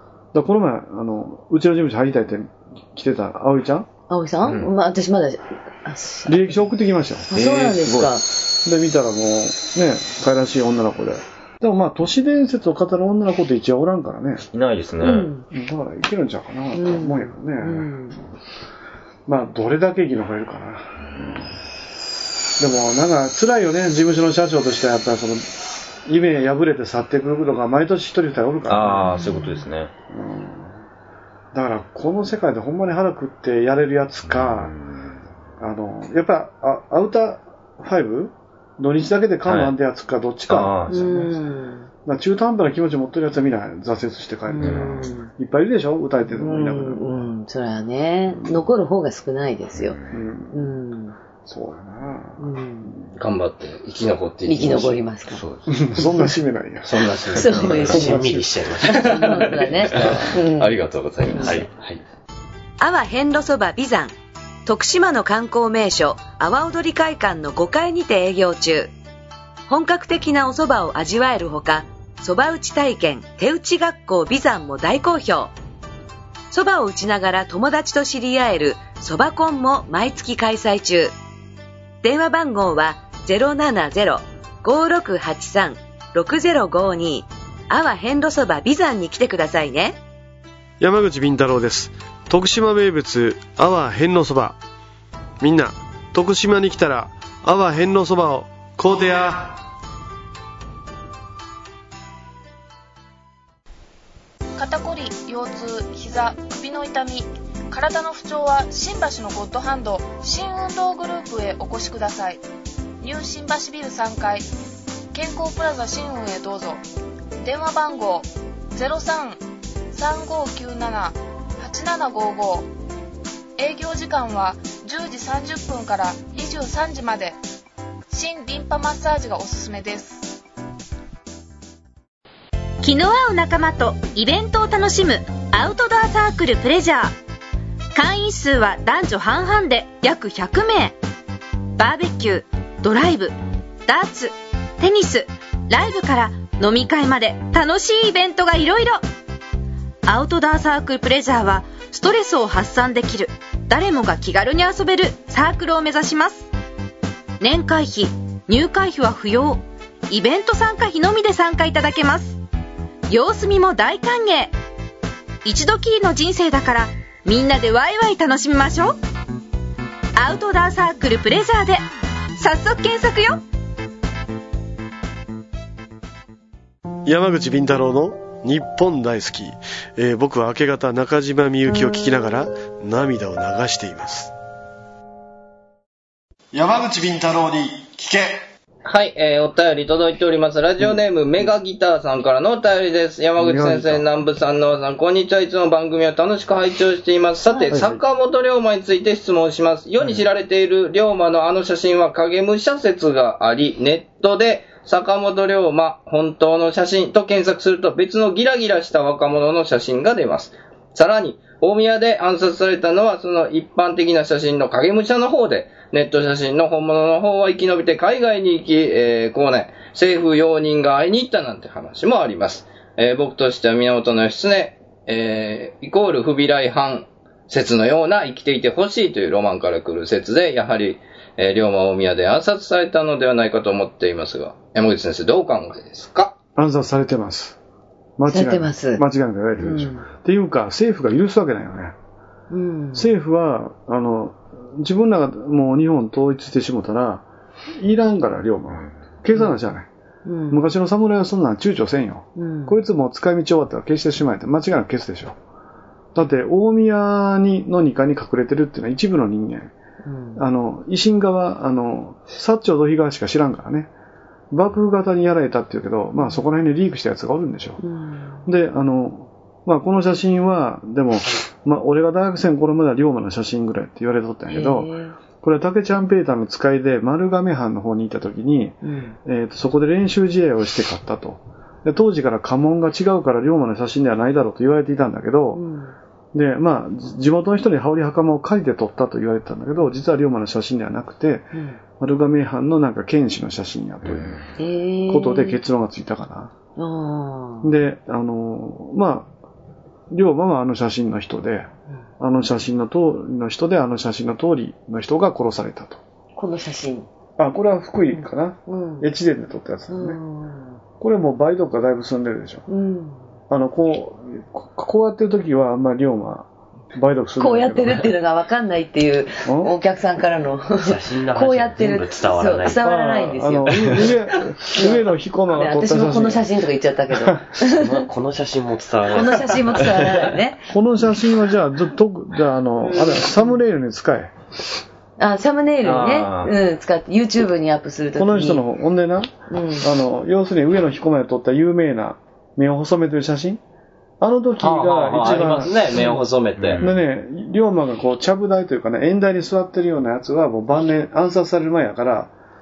らこの前、あの、うちの事務所入りたいって来てた葵ちゃん青木さん、うんまあ、私まだ、あ、そ履歴書送ってきましたよ。あそうなんですか。で、見たらもう、ね、可愛らしい女の子で。でもまあ、都市伝説を語る女の子って一応おらんからね。いないですね。うん。だからいけるんちゃうかなと思うんやけどね。うん。まあ、どれだけ生き残れるかな。でも、なんか、辛いよね、事務所の社長としては、やっぱりその、夢破れて去っていくのが毎年一人二人おるからね、ああ、そういうことですね。だから、この世界でほんまに腹くってやれるやつか、あの、やっぱ、あアウター 5? 土日だけで勘なんてやつか、どっちか。ああ、う。そうんまあ中途半端な気持ち持ってるやつはみんな挫折して帰るから、いっぱいいるでしょ歌えてるうのもいなくても、ん。うん。それはね、残る方が少ないですよ。うん、うん。うそうやな ん。頑張って、生き残って生き残りまますか。そうそんな締めないやそんなしそうですしんみりしちゃいました。だね。うん。ありがとうございます。はいはい。阿波遍路そば美山徳島の観光名所阿波踊り会館の5階にて営業中本格的なお蕎麦を味わえるほか蕎麦打ち体験手打ち学校美山も大好評蕎麦を打ちながら友達と知り合える蕎麦コンも毎月開催中電話番号は070-5683-6052阿波遍路そば美山に来てくださいね山口敏太郎です徳島名物阿波遍路そばみんな徳島に来たら阿波遍路そばを買うてや肩こり腰痛膝首の痛み体の不調は新橋のゴッドハンド新運動グループへお越しくださいニュー新橋ビル3階健康プラザ新運へどうぞ電話番号0335978755営業時間は10時30分から23時まで新リンパマッサージがおすすめです気の合う仲間とイベントを楽しむアウトドアサークルプレジャー会員数は男女半々で約100名バーベキュードライブダーツテニスライブから飲み会まで楽しいイベントがいろいろアウトドアサークルプレジャーはストレスを発散できる誰もが気軽に遊べるサークルを目指します年会費入会費は不要イベント参加費のみで参加いただけます様子見も大歓迎一度きりの人生だからみんなでワイワイ楽しみましょうアウトドアサークルプレジャーで早速検索よ山口敏太郎の日本大好き、えー僕は明け方中島みゆきを聞きながら涙を流しています山口敏太郎に聞けはい、えー、お便り届いております。ラジオネーム、メガギターさんからのお便りです。山口先生、南部さん、野さん、こんにちは。いつも番組を楽しく拝聴しています。さて、はい坂本龍馬について質問します。世に知られている龍馬のあの写真は影武者説があり、ネットで、坂本龍馬、本当の写真と検索すると別のギラギラした若者の写真が出ます。さらに、大宮で暗殺されたのはその一般的な写真の影武者の方で、ネット写真の本物の方は生き延びて海外に行き、えー、こうね、政府容認が会いに行ったなんて話もあります。えー僕としては源義経、えーイコール不備来犯説のような生きていてほしいというロマンから来る説で、やはり、えー龍馬大宮で暗殺されたのではないかと思っていますが、山口先生どうお考えですか暗殺されてます。間されてます間違いなく言われてるでしょ。うんっていうか、政府が許すわけないよね。うん。政府は、あの、自分らがもう日本統一してしもたら、いらんから、龍馬は。計算なんじゃない。うん。昔の侍はそんなん躊躇せんよ。うんこいつもう使い道終わったら消してしまえって間違いなく消すでしょ。だって、大宮にの二階に隠れてるっていうのは一部の人間。うんあの、維新側、あの、薩長土肥側しか知らんからね。幕府型にやられたっていうけど、まあそこら辺でリークしたやつがおるんでしょう。んで、あの、まあこの写真は、でも、まあ俺が大学生の頃までは龍馬の写真ぐらいって言われとったんやけど、これは竹ちゃんペーターの使いで丸亀藩の方にいた時に、うんえーとそこで練習試合をして勝ったと。で当時から家紋が違うから龍馬の写真ではないだろうと言われていたんだけど、で、まあ、じ地元の人に羽織袴を借りて撮ったと言われてたんだけど、実は龍馬の写真ではなくて、うん丸亀藩のなんか剣士の写真やというえーことで結論がついたかな。あーで、あのーまあ、龍馬はあの写真の人で、あの写真の通りの人で、あの写真の通りの人が殺されたと。この写真。あ、これは福井かな、うん。越前で撮ったやつだうね。ん。これもう梅毒がだいぶ進んでるでしょ。うん。あの、こう、ここうやってる時はあんまり龍馬、梅毒するんこうやだっけどてね、るっていうのがわかんないっていう、うんお客さんからの。写真の話こうやってる。全部伝わらないそう伝わらないんですよ。ああの上、上野彦馬ねが撮った私写真。もこの写真とか言っちゃった けど、ここのこの写真も伝わらのない。写真も伝わらないね。この写真はじゃあ、どとじゃあ、あの、あれ、サムネイルに使え。あ、サムネイルにあね、うん、使って YouTube にアップするときこに。の人の、ほんでな、うん。あの、要するに上野彦馬で撮った有名な目を細めてる写真。あの時がはあはあはあ一あります番。ね、目を細めて。うんでね、龍馬がこう、ちゃぶ台というかね、縁台に座ってるようなやつは、もう晩年暗殺される前やから、